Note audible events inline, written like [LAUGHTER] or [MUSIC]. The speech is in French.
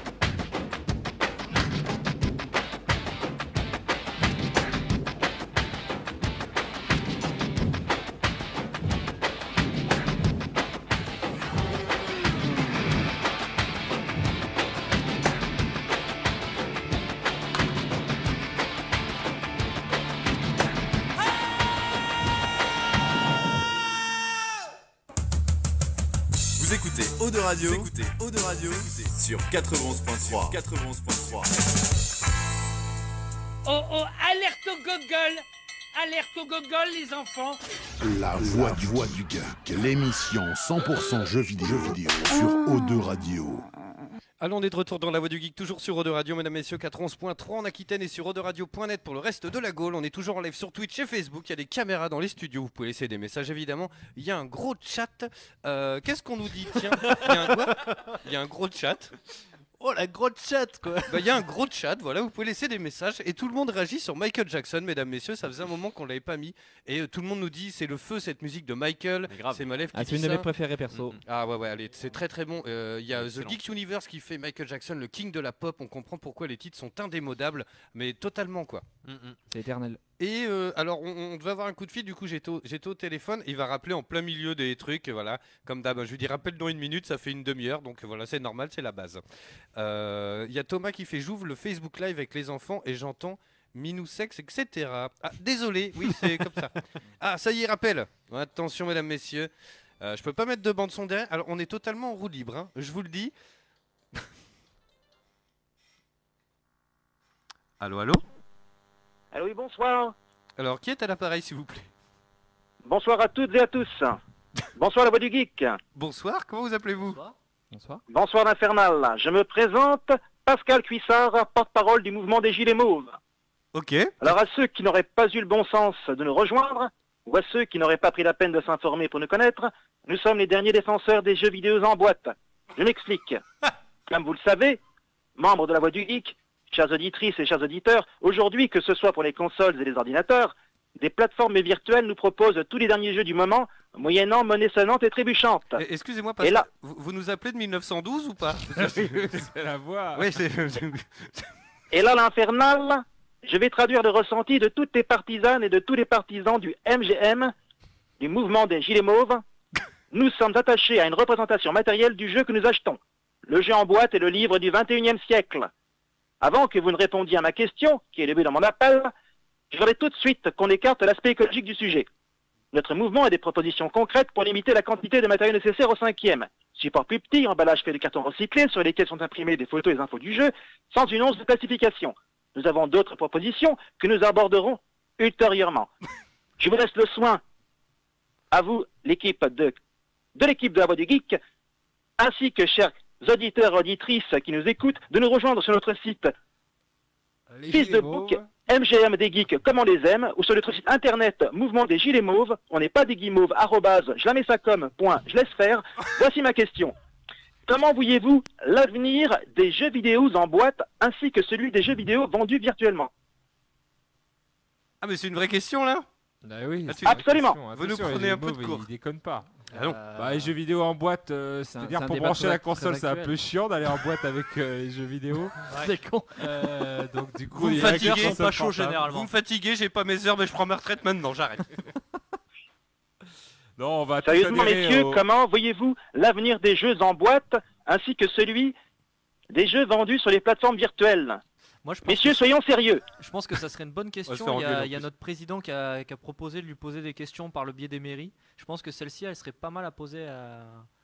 Vous écoutez Eau de Radio, vous écoutez Eau de Radio vous écoutez sur 91.3. 91.3. Oh oh, alerte au gogol Alerte au gogol, les enfants La voix, du, voix du geek, l'émission 100% jeux vidéo, jeux vidéo sur O2 Radio. Allons, on est de retour dans la voie du geek, toujours sur Eau Radio, mesdames, messieurs, 411.3 en Aquitaine et sur Radio.net pour le reste de la Gaule. On est toujours en live sur Twitch et Facebook. Il y a des caméras dans les studios. Vous pouvez laisser des messages, évidemment. Il y a un gros chat. Euh, Qu'est-ce qu'on nous dit Tiens, il y, a un quoi Il y a un gros chat. Oh la grosse chatte quoi Bah, Il y a un gros chat, voilà, vous pouvez laisser des messages et tout le monde réagit sur Michael Jackson, mesdames, messieurs, ça faisait un moment qu'on l'avait pas mis et euh, tout le monde nous dit c'est le feu cette musique de Michael, c'est ma lèvre qui Ah, dit c'est une de mes ça. préférées perso. Ah ouais ouais allez c'est très très bon. Euh, Il y a Excellent. The Geeks Universe qui fait Michael Jackson le king de la pop. On comprend pourquoi les titres sont indémodables, mais totalement quoi. C'est éternel. Et euh, alors, on, on devait avoir un coup de fil, du coup, j'étais au, j'étais au téléphone. Il va rappeler en plein milieu des trucs, voilà, comme d'hab. Je lui dis, rappelle dans une minute, ça fait une demi-heure, donc voilà, c'est normal, c'est la base. Euh, Il y a Thomas qui fait J'ouvre le Facebook Live avec les enfants et j'entends Minou Sex, etc. Ah, désolé, oui, c'est comme ça. Ah, ça y est, rappel. Attention, mesdames, messieurs. Euh, je peux pas mettre de bande-son derrière. Alors, on est totalement en roue libre, hein, je vous le dis. allô, allô Allô, oui, bonsoir. Alors, qui est à l'appareil, s'il vous plaît Bonsoir à toutes et à tous. Bonsoir la voix du geek. Bonsoir, comment vous appelez-vous Bonsoir. Bonsoir l'Infernal. Je me présente, Pascal Cuissard, porte-parole du mouvement des Gilets Mauves. Ok. Alors à ceux qui n'auraient pas eu le bon sens de nous rejoindre, ou à ceux qui n'auraient pas pris la peine de s'informer pour nous connaître, nous sommes les derniers défenseurs des jeux vidéo en boîte. Je m'explique. Comme vous le savez, membres de la voix du geek, chers auditrices et chers auditeurs, aujourd'hui, que ce soit pour les consoles et les ordinateurs, des plateformes virtuelles nous proposent tous les derniers jeux du moment, moyennant monnaie sonnante et trébuchante. Excusez-moi, Et parce là, que vous, vous nous appelez de 1912 ou [LAUGHS] pas C'est la voix. Oui, c'est. [LAUGHS] ah, Et là, l'infernal, je vais traduire le ressenti de toutes les partisanes et de tous les partisans du MGM, du mouvement des Gilets Mauves. Nous sommes attachés à une représentation matérielle du jeu que nous achetons. Le jeu en boîte est le livre du 21e siècle. Avant que vous ne répondiez à ma question, qui est le but de mon appel, je voudrais tout de suite qu'on écarte l'aspect écologique du sujet. Notre mouvement a des propositions concrètes pour limiter la quantité de matériaux nécessaires au cinquième. Support plus petit, emballage fait de carton recyclé sur lesquels sont imprimées des photos et des infos du jeu, sans une once de classification. Nous avons d'autres propositions que nous aborderons ultérieurement. Je vous laisse le soin, à vous, l'équipe de, de l'équipe de la Voix du Geek, ainsi que chers auditeurs et auditrices qui nous écoutent, de nous rejoindre sur notre site Fils de Book, MGM des geeks comme on les aime, ou sur notre site internet Mouvement des Gilets Mauves, on n'est pas des guimauves, arrobase, je la mets ça comme, point, je laisse faire. Voici ma question. Comment voyez-vous l'avenir des jeux vidéo en boîte ainsi que celui des jeux vidéo vendus virtuellement Ah, mais c'est une vraie question là Bah oui, Là-dessus. Absolument. Vous nous prenez un peu de cours. Il déconne pas. Ah non. Bah, les jeux vidéo en boîte, euh, un- c'est-à-dire c'est un pour débat brancher très- la console, très c'est un actuel. peu chiant d'aller en boîte avec euh, les jeux vidéo. C'est con. Euh, donc du coup, Vous me les hackers fatiguez, sont pas chauds généralement. Vous me fatiguez, j'ai pas mes heures, mais je prends ma retraite maintenant, j'arrête. [LAUGHS] Non, on va tous Sérieusement, adhérer messieurs, au- comment voyez-vous l'avenir des jeux en boîte ainsi que celui des jeux vendus sur les plateformes virtuelles Moi, je pense Messieurs, que- soyons sérieux. Je pense que ça serait une bonne se question. fait Il y engueuler, en a, il y a plus. notre président qui a, qui a proposé de lui poser des questions par le biais des mairies. Je pense que celle-ci, elle serait pas mal à poser à,